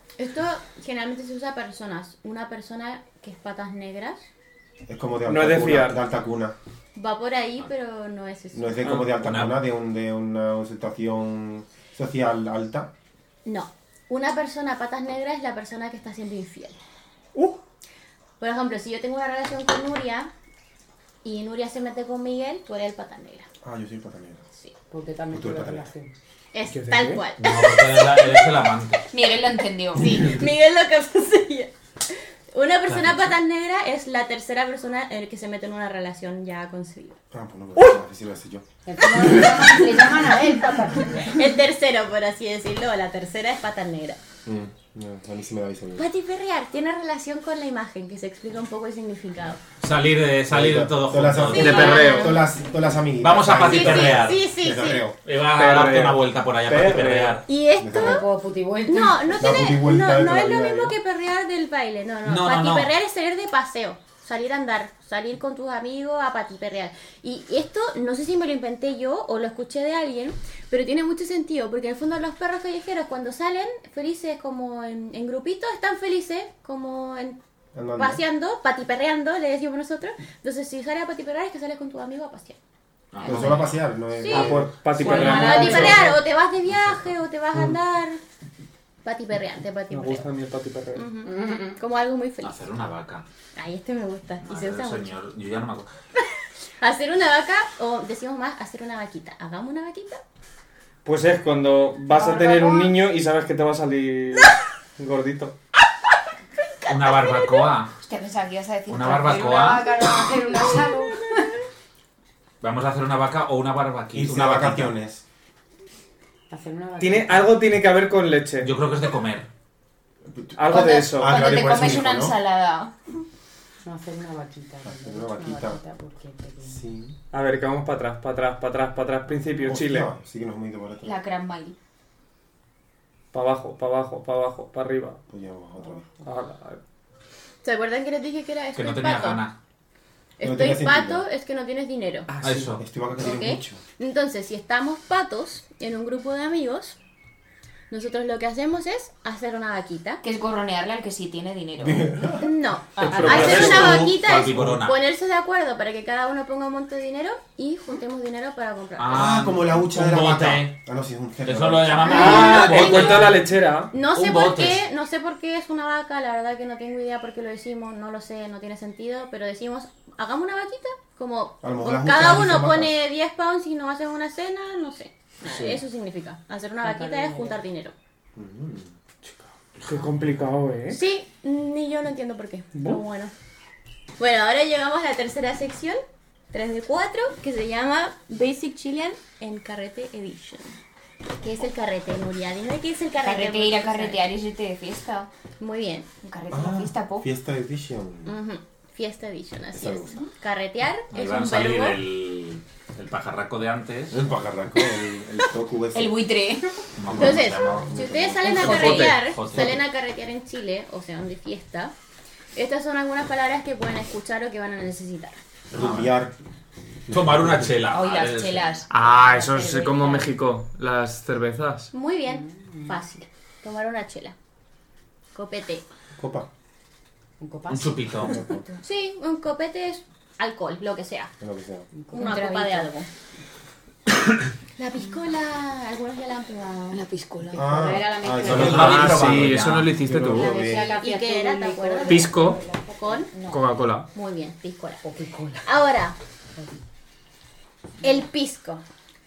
Esto generalmente se usa a personas. Una persona que es patas negras Es como de No alta, es de cuna, fiar. de alta cuna. va por ahí, pero no es eso. Ah. No es de, como de alta Una- cuna, de, un, de una situación social alta. No. Una persona patas negras es la persona que está siendo infiel. Por ejemplo, si yo tengo una relación con Nuria y Nuria se mete con Miguel, tú eres el patas negra. Ah, yo soy pata negra. Porque también Tú tuve eres pata relación. Es ¿Qué te tal crees? cual. No, porque eres, la- eres el amante. Miguel lo entendió. Miguel lo que poseía. Una persona patas negras es la tercera persona en la que se mete en una relación ya concebida. Ah, pues no me gusta, si lo sé yo. Encima le llaman- Le llaman a él pata negra. El tercero, por así decirlo, o la tercera es patas negras. Mm, no, a mí sí me dais el Patiferrear tiene relación con la imagen, que se explica un poco el significado. Salir de, salir de todo Todas las- junto. De perreo. Todas las, todas las amiguitas. Vamos a ahí. Sí, patiferrear. Perrear. sí, sí, sí, De sí. perreo. Iba a Perreo. darte una vuelta por allá para Perreo. perrear. Y esto Deja- Un poco putivuelta. No, no, La tiene, putivuelta no, de no toda es la lo vida, mismo ¿eh? que perrear del baile, no, no. No, no, no. patiperrear es salir de paseo, salir a andar, salir con tus amigos a patiperrear. Y esto, no sé si me lo inventé yo o lo escuché de alguien, pero tiene mucho sentido, porque en el fondo los perros callejeros cuando salen felices como en, en grupitos, están felices como en- Andando. paseando, patiperreando, le decimos nosotros. Entonces si sales a patiperrear es que sales con tus amigos a pasear. Ah, Pues Pero solo Pues a pasear, no es. Sí. Ah, pues pati Bueno, perrea. nada, ni Patiperrear, o te vas de viaje, o te vas a andar. Patiperrear, te Me patiperrear. gusta a mí el pati perrea. Como algo muy feliz. Hacer una vaca. Ay, este me gusta. Y Madre se usa del mucho. señor, yo ya no me acuerdo. Hacer una vaca, o decimos más, hacer una vaquita. Hagamos una vaquita. Pues es cuando vas a tener un niño y sabes que te va a salir gordito. Una barbacoa. Hostia, pensaba que ibas a decir. Una otra cosa. Hacer una barbacoa. vaca, no hacer un asado. Vamos a hacer una vaca o una barbaquita. Irse Una a vaquita. vacaciones. Hacer una vaca. Tiene, algo tiene que ver con leche. Yo creo que es de comer. Algo Cuando, de eso. Ah, cuando claro, te y por eso comes dijo, una ¿no? ensalada. No hacer una vaquita. Hacer una vaquita. porque es pequeña. Sí. A ver, que vamos para atrás, para atrás, para atrás, para atrás. Principio, Hostia, Chile. Sí que nos hemos ido por atrás. La gran Mali. Para abajo, para abajo, para abajo, para arriba. Pues ya vamos otra vez. Ala, a ver. ¿Se acuerdan que les dije que era Que estoy no tenía pato? ganas. No Estoy tenía pato, sentido. es que no tienes dinero. Ah, Eso. Estoy Este vaca que ¿Ok? tiene mucho. Entonces, si estamos patos en un grupo de amigos, nosotros lo que hacemos es hacer una vaquita. Que es gorronearle al que sí tiene dinero. No. Expropiar. Hacer una vaquita es Guapicorona. ponerse de acuerdo para que cada uno ponga un monte de dinero y juntemos dinero para comprar. Ah, Ah, como la hucha de la un vaca. bote. Ah, no, sí, es un cerdo. Eso lo llamamos. Ah, un bote. en cuenta la lechera. No sé Un por botes. qué, no sé por qué es una vaca, la verdad que no tengo idea por qué lo decimos, no lo sé, no tiene sentido, pero decimos, hagamos una vaquita, como A lo mejor con las cada mujeres uno dicen pone 10 pounds y no hacen una cena, no sé. Eso significa, hacer una Juntar vaquita es dinero. juntar dinero. Qué complicado, ¿eh? Sí, ni yo no entiendo por qué, pero ¿No? bueno. Bueno, ahora llegamos a la tercera sección, 3 de 4, que se llama Basic Chilean en Carrete Edition. ¿Qué es el carrete, Nuria? Dime qué es el carrete. Carrete, porque ir a no sabes. carretear y irte de fiesta. Muy bien. Un carrete de Ah, fiesta, po. Fiesta Edition. Ujú, Fiesta Edition, así Esa me es. gusta. Carretear Ahí es van a un salir verbo. el, el pajarraco de antes. El pajarraco, el, el toku ese. El buitre. No, Entonces, ¿cómo se llama? si ustedes salen a Jocote, carretear, jocote. salen a carretear en Chile, o sea, de fiesta, estas son algunas palabras que pueden escuchar o que van a necesitar. Rubiar. Tomar una chela. Hoy las Vale, chelas. Ah, eso es como México, las cervezas. Muy bien, fácil. Tomar una chela. Copete. Copa. Un Un copazo. chupito. Sí, un copete es alcohol, lo que sea. Es lo que sea. Una traguito. copa de algo. La piscola, algunos ya la han probado. La piscola. Ah, Era la mezcla. ah, eso Pero no tú lo lo habéis vi. probado ya. hiciste Yo lo La probé. mezcla ¿Y hacía qué tú era? ¿Te licor acuerdas? de- Pisco, Con. Coca-Cola. Muy bien, piscola. o Coca-Cola. Ahora, el pisco.